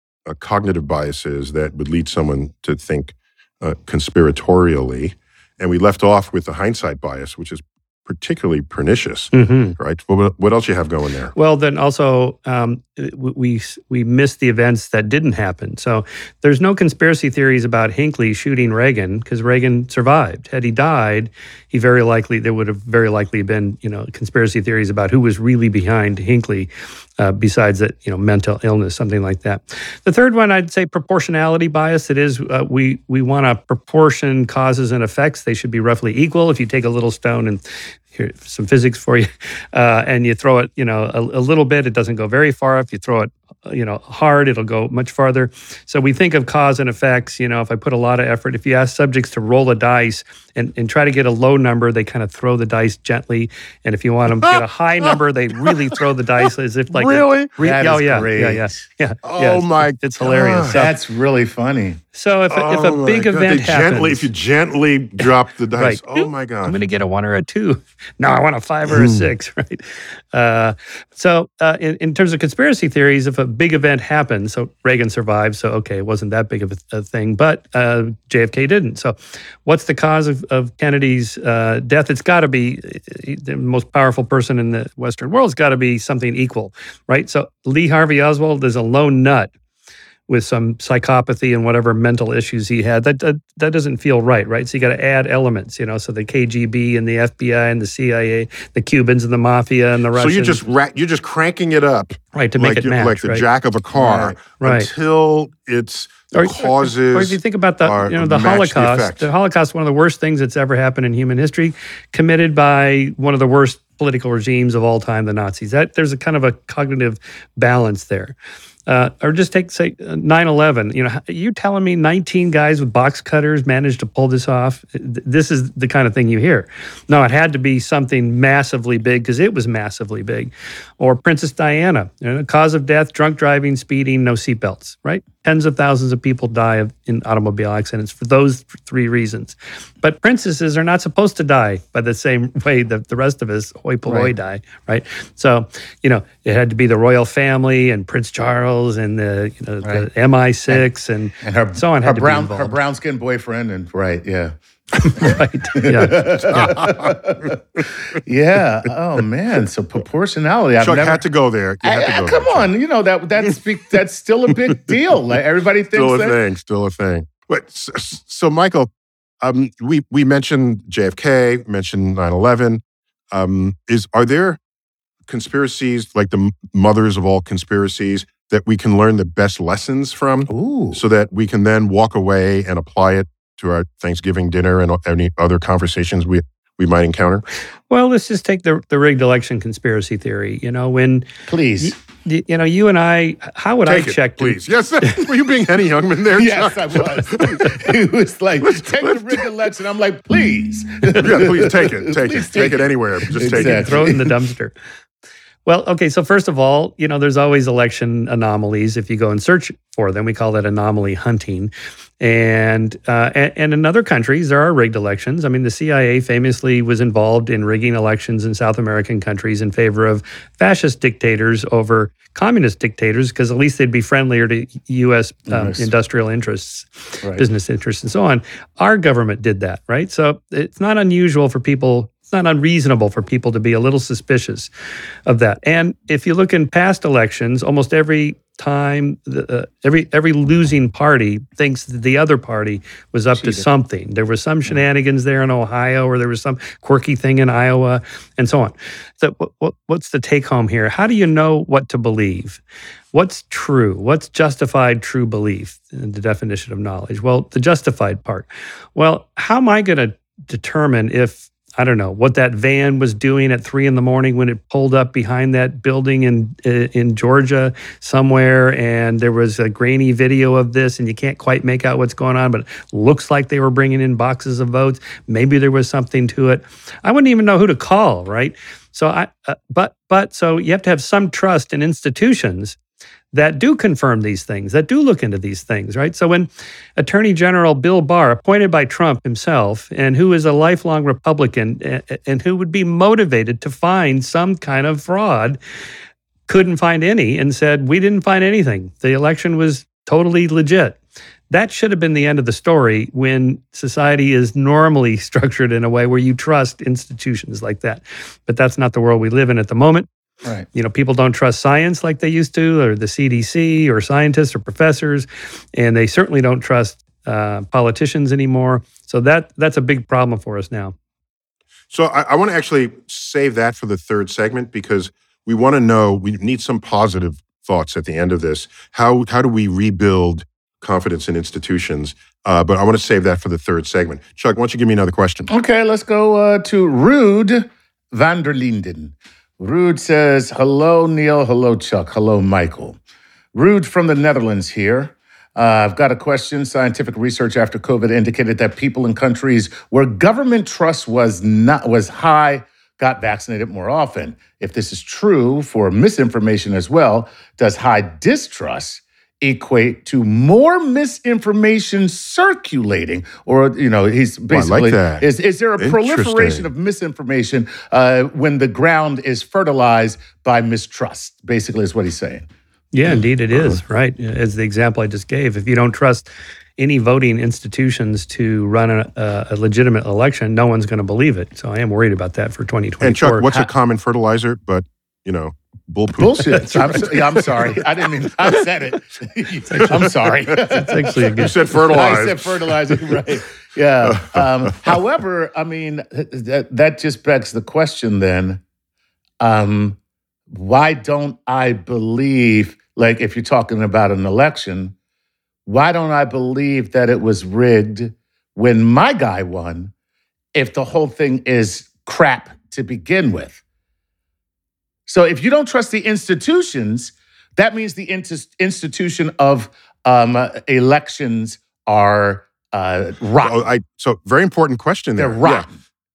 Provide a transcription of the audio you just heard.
uh, cognitive biases that would lead someone to think uh, conspiratorially? And we left off with the hindsight bias, which is particularly pernicious, Mm-hmm. right? What, what else you have going there? Well, then also um, we we missed the events that didn't happen. So there's no conspiracy theories about Hinckley shooting Reagan because Reagan survived. Had he died, he very likely there would have very likely been you know conspiracy theories about who was really behind Hinckley, uh, besides that you know mental illness, something like that. The third one, I'd say proportionality bias. It is uh, we we want to proportion causes and effects. They should be roughly equal. If you take a little stone and here some physics for you uh, and you throw it you know a, a, little bit it doesn't go very far if you throw it you know hard it'll go much farther so we think of cause and effects you know if i put a lot of effort if you ask subjects to roll a dice and, and try to get a low number they kind of throw the dice gently and if you want them to get a high number they really throw the dice as if like really re- That oh is yeah, great. yeah yeah yeah Oh yeah, it's- my it's hilarious God. so, That's really funny. So if, a- if Oh a big God. event They happens gently, if you gently drop the dice, Right. oh my God, I'm going to get a one or a two. No, I want a five or a Hmm. six, right? Uh, so, uh, in, in terms of conspiracy theories, if a big event happened, so Reagan survived, so okay, it wasn't that big of a, a thing, but uh, JFK didn't. So, what's the cause of, of Kennedy's uh, death? It's got to be uh, the most powerful person in the Western world. It's got to be something equal, right? So, Lee Harvey Oswald is a lone nut with some psychopathy and whatever mental issues he had. That that, that doesn't feel right, right? So you got to add elements, you know. So the KGB and the FBI and the CIA, the Cubans and the mafia and the Russians. So you're just ra- you're just cranking it up right to like make it match, like the right? jack of a car Right. Right. until it's the Or- causes. Or if you think about the you know the the Holocaust, effect. the Holocaust, one of the worst things that's ever happened in human history, committed by one of the worst political regimes of all time, the Nazis. That there's a kind of a cognitive balance there. Uh, or just take say uh, 9/11. You know, you telling me 19 guys with box cutters managed to pull this off? This is the kind of thing you hear. No, it had to be something massively big because it was massively big. Or Princess Diana, you know, cause of death: drunk driving, speeding, no seatbelts. Right? Tens of thousands of people die of, in automobile accidents for those three reasons. But princesses are not supposed to die by the same way that the rest of us hoi polloi Right. die. Right? So you know, it had to be the royal family and Prince Charles and the you know Right. the MI6 and, And her, so on her had to brown, be her involved. brown skinned boyfriend, and right, yeah, right. Yeah. yeah. Oh man, so proportionality. I've Chuck never. had to go there. You had to I- I- go come there, Chuck. on, you know that that's big- that's still a big deal. Like everybody thinks Still a that. thing. Still a thing. But so, so Michael, um, we we mentioned JFK, mentioned 9/11. Um, is are there conspiracies like the mothers of all conspiracies that we can learn the best lessons from, Ooh, so that we can then walk away and apply it to our Thanksgiving dinner and any other conversations we we might encounter? Well, let's just take the the rigged election conspiracy theory. You know, when please. You know you and I, how would Take I it, check? please. Yes, were you being Henny Youngman there? Yes, Chuck? I was. he was like, take the rigged election. I'm like, please. yeah, please take it. Take Please it. Take it anywhere. Just take it. Throw it in the dumpster. Well, okay. So first of all, you know, there's always election anomalies if you go and search for them. We call that anomaly hunting. And, uh, and and in other countries, there are rigged elections. I mean, the CIA famously was involved in rigging elections in South American countries in favor of fascist dictators over communist dictators, because at least they'd be friendlier to U.S. Um, Yes. industrial interests Right. business interests and so on. Our government did that, right? So it's not unusual for people, it's not unreasonable for people to be a little suspicious of that. And if you look in past elections, almost every time the, uh, every every losing party thinks that the other party was up to something. There was some shenanigans there in Ohio, or there was some quirky thing in Iowa, and so on. So, what, what, what's the take home here? How do you know what to believe? What's true? What's justified true belief? in The definition of knowledge. Well, the justified part. Well, how am I going to determine if I don't know what that van was doing at three in the morning when it pulled up behind that building in in Georgia somewhere, and there was a grainy video of this, and you can't quite make out what's going on, but it looks like they were bringing in boxes of votes. Maybe there was something to it. I wouldn't even know who to call, right? So I, uh, but but so you have to have some trust in institutions that do confirm these things, that do look into these things, right? So when Attorney General Bill Barr, appointed by Trump himself, and who is a lifelong Republican and who would be motivated to find some kind of fraud, couldn't find any and said, We didn't find anything. The election was totally legit. That should have been the end of the story when society is normally structured in a way where you trust institutions like that. But that's not the world we live in at the moment. Right. You know, people don't trust science like they used to, or the CDC, or scientists, or professors, and they certainly don't trust uh, politicians anymore. So that that's a big problem for us now. So I, I want to actually save that for the third segment because we want to know we need some positive thoughts at the end of this. How how do we rebuild confidence in institutions? Uh, but I want to save that for the third segment. Chuck, why don't you give me another question? Okay, let's go uh, to Ruud van der Linden. Ruud says, Hello, Neil. Hello, Chuck. Hello, Michael. Ruud from the Netherlands here. Uh, I've got a question. Scientific research after COVID indicated that people in countries where government trust was not was high got vaccinated more often. If this is true for misinformation as well, does high distrust equate to more misinformation circulating? Or, you know, he's Oh, I like basically, that. is, is there a proliferation of misinformation uh, when the ground is fertilized by mistrust? Basically, is what he's saying. Yeah, indeed, it is right. As the example I just gave, if you don't trust any voting institutions to run a, a- a legitimate election, no one's going to believe it. So I am worried about that for 2024. And Chuck, what's a common fertilizer? But you know, bull. Bullshit. I'm, so- yeah, I'm sorry. I didn't mean, I said it. I'm sorry. It's actually You said I fertilizer. said fertilizer, right? Yeah. Um, however, I mean that that just begs the question. Then, um, why don't I believe? Like, if you're talking about an election, why don't I believe that it was rigged when my guy won? If the whole thing is crap to begin with. So, if you don't trust the institutions, that means the institution of um, elections are uh, rotten. Oh, I so very important question there. They're Yeah. rotten.